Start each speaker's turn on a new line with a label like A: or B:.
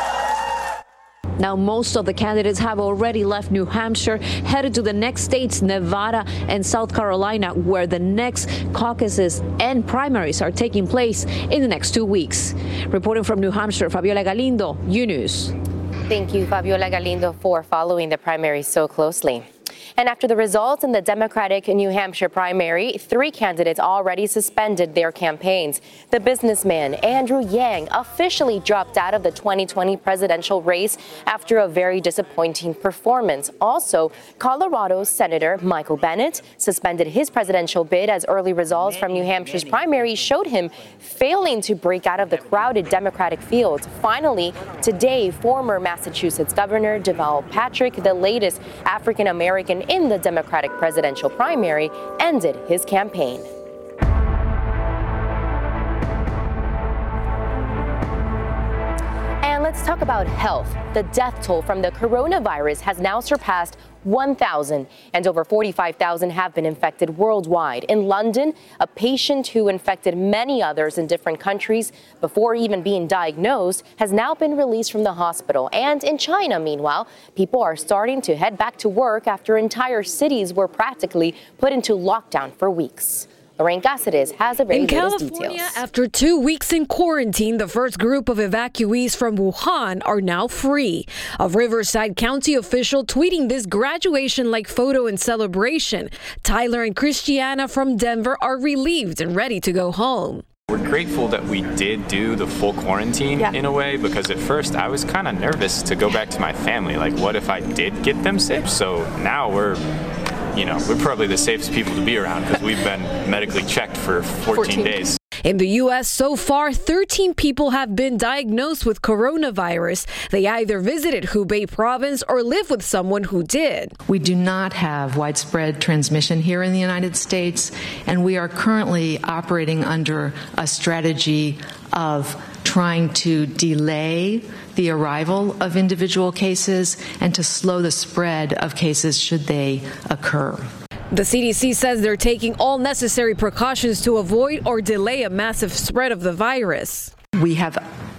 A: Now, most of the candidates have already left New Hampshire, headed to the next states, Nevada and South Carolina, where the next caucuses and primaries are taking place in the next two weeks. Reporting from New Hampshire, Fabiola Galindo, U News.
B: Thank you, Fabiola Galindo, for following the primary so closely. And after the results in the Democratic New Hampshire primary, three candidates already suspended their campaigns. The businessman Andrew Yang officially dropped out of the 2020 presidential race after a very disappointing performance. Also, Colorado Senator Michael Bennet suspended his presidential bid as early results from New Hampshire's primary showed him failing to break out of the crowded Democratic field. Finally, today, former Massachusetts Governor Deval Patrick, the latest African American in the Democratic presidential primary, ended his campaign. Let's talk about health. The death toll from the coronavirus has now surpassed 1,000, and over 45,000 have been infected worldwide. In London, a patient who infected many others in different countries before even being diagnosed has now been released from the hospital. And in China, meanwhile, people are starting to head back to work after entire cities were practically put into lockdown for weeks. Lorraine Cáceres has a very
C: In California,
B: details.
C: after two weeks in quarantine, the first group of evacuees from Wuhan are now free. A Riverside County official tweeting this graduation-like photo in celebration. Tyler and Christiana from Denver are relieved and ready to go home.
D: We're grateful that we did do the full quarantine yeah. in a way because at first I was kind of nervous to go back to my family. Like, what if I did get them sick? So now we're you know, we're probably the safest people to be around because we've been medically checked for 14, 14 days.
C: In the U.S., so far, 13 people have been diagnosed with coronavirus. They either visited Hubei province or live with someone who did.
E: We do not have widespread transmission here in the United States, and we are currently operating under a strategy of trying to delay the arrival of individual cases and to slow the spread of cases should they occur.
C: The CDC says they're taking all necessary precautions to avoid or delay a massive spread of the virus.
E: We have